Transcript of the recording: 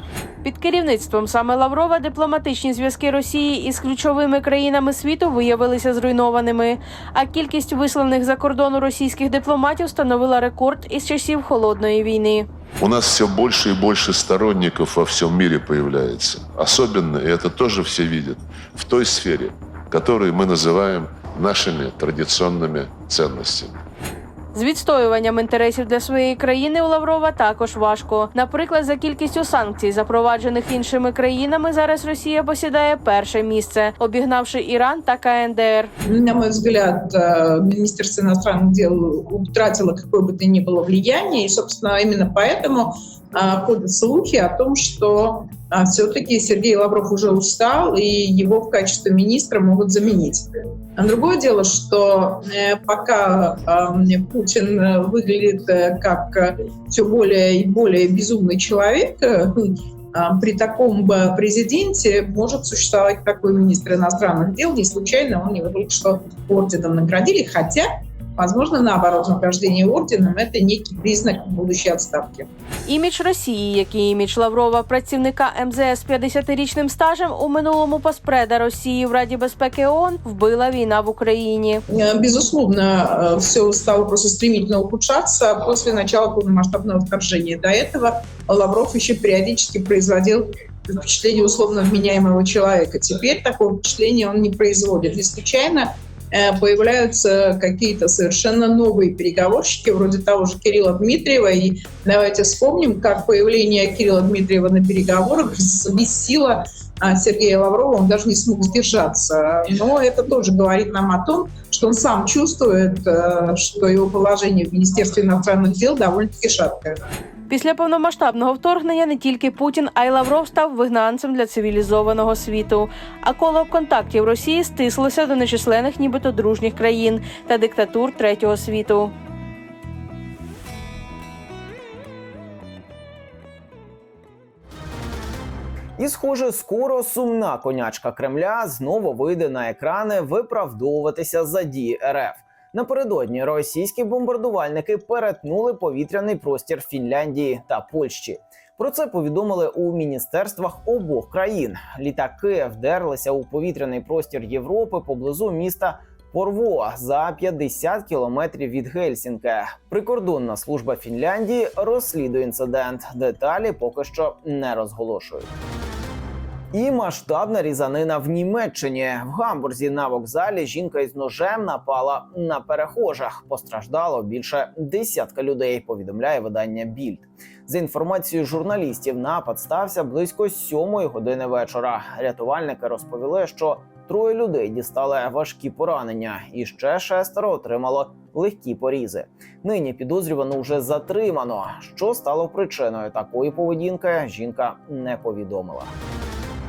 Під керівництвом саме Лаврова дипломатичні зв'язки Росії із ключовими країнами світу виявилися зруйнованими. А кількість висланих за кордону російських дипломатів становила рекорд із часів холодної війни. У нас все більше і більше сторонников во всем мире появляється Особенно, і це теж всі видят, в той сфері, яку ми називаємо нашими традиційними ценностями. З відстоюванням інтересів для своєї країни у Лаврова також важко. Наприклад, за кількістю санкцій, запроваджених іншими країнами, зараз Росія посідає перше місце, обігнавши Іран та КНДР. На мой взгляд, е, міністерство иностранных дел утратило какое бы то ні було влияння, і собственно, іменно поэтому е, ходят слухи о том, что е, все-таки Сергей Лавров уже устал, и его в качестве министра могут заменить. А другое дело, что э, пока э, Путин э, выглядит э, как все более и более безумный человек, а, при таком президенте может существовать такой министр иностранных дел. Не случайно он не говорит, что орденом наградили, хотя, Возможно, наоборот, награждение орденом – это некий признак будущей отставки. Імідж Росії, як і імідж Лаврова, працівника МЗС 50-річним стажем у минулому поспреда Росії в Раді безпеки ООН вбила війна в Україні. Е, безусловно, е, все стало просто стремительно ухудшатися після начала повномасштабного вторжения. До этого Лавров ще периодически производил впечатление условно вменяемого человека. Теперь такого впечатления он не производит. Не случайно появляются какие-то совершенно новые переговорщики, вроде того же Кирилла Дмитриева. И давайте вспомним, как появление Кирилла Дмитриева на переговорах бесило а, Сергея Лаврова, он даже не смог сдержаться. Но это тоже говорит нам о том, что он сам чувствует, э, что его положение в Министерстве иностранных дел довольно-таки шаткое. Після повномасштабного вторгнення не тільки Путін, а й Лавров став вигнанцем для цивілізованого світу. А коло контактів Росії стислося до нечисленних, нібито дружніх країн та диктатур третього світу. І, схоже, скоро сумна конячка Кремля знову вийде на екрани виправдовуватися за дії РФ. Напередодні російські бомбардувальники перетнули повітряний простір Фінляндії та Польщі. Про це повідомили у міністерствах обох країн. Літаки вдерлися у повітряний простір Європи поблизу міста Порво за 50 кілометрів від Гельсінке. Прикордонна служба Фінляндії розслідує інцидент. Деталі поки що не розголошують. І масштабна різанина в Німеччині в Гамбурзі на вокзалі жінка із ножем напала на перехожих. Постраждало більше десятка людей. Повідомляє видання Більд. За інформацією журналістів, напад стався близько сьомої години вечора. Рятувальники розповіли, що троє людей дістали важкі поранення, і ще шестеро отримало легкі порізи. Нині підозрювану вже затримано. Що стало причиною такої поведінки? Жінка не повідомила.